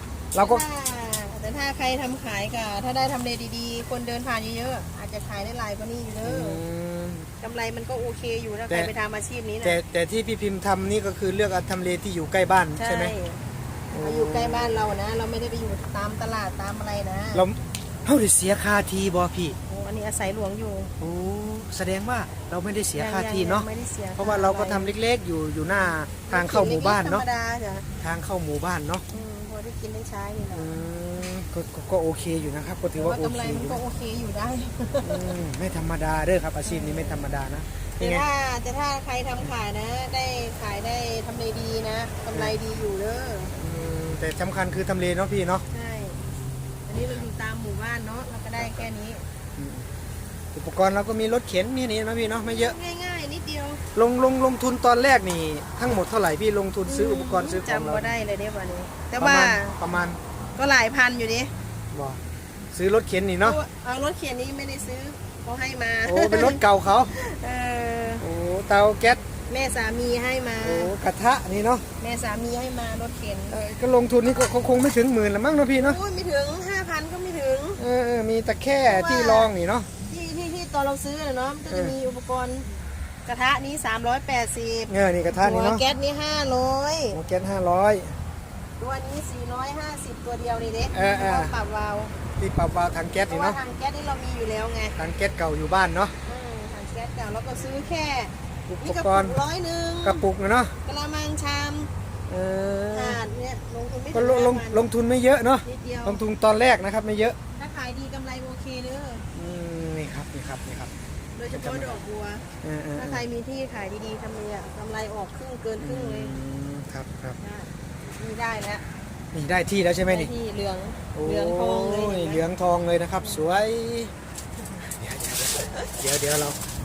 เราก็ถ้า แต่ถ้าใครทำขายกะถ้าได้ทำเลดีๆ คนเดินผ่านเยอะๆ อาจจะขายได้หลายกว่านี้อยู่เด้อือมกำไรมันก็โอเคอยู่ถ้าแต่ใครไปทำอาชีพนี้นะแต่แต่ที่พี่พิมพ์ทำนี่ก็คือเลือกเอาทำเลที่อยู่ใกล้บ้านใช่ไหมมาอยู่ใกล้บ้านเรานะ เราไม่ได้ไปอยู่ตามตลาดตามอะไรนะเราเท่าได้เสียค่าทีบอพี่โอ้อันนี้อาศัยหลวงอยู่โอ้แสดงว่าเราไม่ได้เสียค่าที่เนาะยังไม่ได้สียเพราะว่าเราก็ทำเล็กๆอยู่อยู่หน้าทางเข้าหมู่บ้านเนาะธรรมดาจ้ะทางเข้าหมู่บ้านเนาะอืมพอได้กินได้ใช้นี่แหละอืม ก็ก็ก็โอเคอยู่นะครับก็ถืแต่อว่าว่าโอกำเคไรอมันยู่ก็โอเคอยู่ได้ อืมไม่ธรรมดาเด้อครับ อาชีพนี้ไม่ธรรมดานะแต่นี่ไงถ้าแต่ถ้าใครทำขายนะ ได้ขายได้ทำเลดีนะกำไรดีอยู่เด้ออืมแต่สำคัญคือทำเลเนาะพี่เนาะใช่ อันนี้เราอยู่ตามหมู่บ้านเนาะเราก็ได้แค่นี้ อืมอุปกรณ์เราก็มีรถเข็นมีนี่นะพี่เนาะไม่เยอะ ง่ายๆนิดเดียวลงลงลงทุนตอนแรกนี่ ทั้งหมดเท่าไหร่พี่ลงทุนซื้ออุปกรณ์ซื้อของจำเราก็ได้เลยเนี่ยวันนี้ แต่ประว่ามาณประมาณ ก็หลายพันอยู่ดิบ่ซื้อรถเข็นนี่เนาะเอารถเขียนนี้ไม่ได้ซื้อเขาให้มาโอ้เป็นรถเก่าเขาเออโอ้เตาแก๊สแม่สามีให้มาโอ้กระทะนี่เนาะแม่สามีให้มารถเข็นเออก็ลงทุนนี่ก็คงคงไม่ถึงหมื่นละมั้งเนาะพี่เนาะโอ้ยไม่ถึงห้าพันก็ไม่ถึงเออเออมีตะแคร่ที่รองนี่เนาะที่ที่ที่ตอนเราซื้อน่ะเนาะมันก็เอจะอมีอุปกรณ์กระทะนี้ 380เออนี่กระทะหันี่วเนาะแก๊สนี้หัวแก๊สห้าร้อย500 ตัวนี้ 450 ตัวเดียวนี่เด็กเออเออ ปรับวาล์วที่ปรับวาล์วถังแก๊สเพนี่ราะว่าเนาะทางแก๊สนี่เรามีอยู่แล้วไงถังแก๊สเก่าอยู่บ้านเนาะอืมทางแก๊สเก่าเราก็ซื้อแค่อุปนี่กระกปุรณ์กร้อยหนึ่งกระปุกเนาะกระมังชามเออถาดเนี่ยลงทุนไม่ก็ถึงลงลง5,000ลงทุนไม่เยอะเนาะนิดเดียวลงทุนตอนแรกนะครับไม่เยอะถ้าขายดีกำไรโอเคเด้ออืมนี่ครับนี่ครับนี่ครับโดยเฉพาะดอกบัว เออเออถ้าเอใครอมีที่ขายดีๆทำเลยอะกำไรออกครึ่งเกินครึ่งเลยอืมครับครับได้ มีได้แล้วนี่ได้ที่แล้วใช่ไหมได้นี่ ที่เหลืองโอ้เหลืองทองเลยยห็นไมเหลืองทองเลยนะครับ สวยเดี๋ยวเดี๋ยวเดี๋ยวเดี๋ยวเรา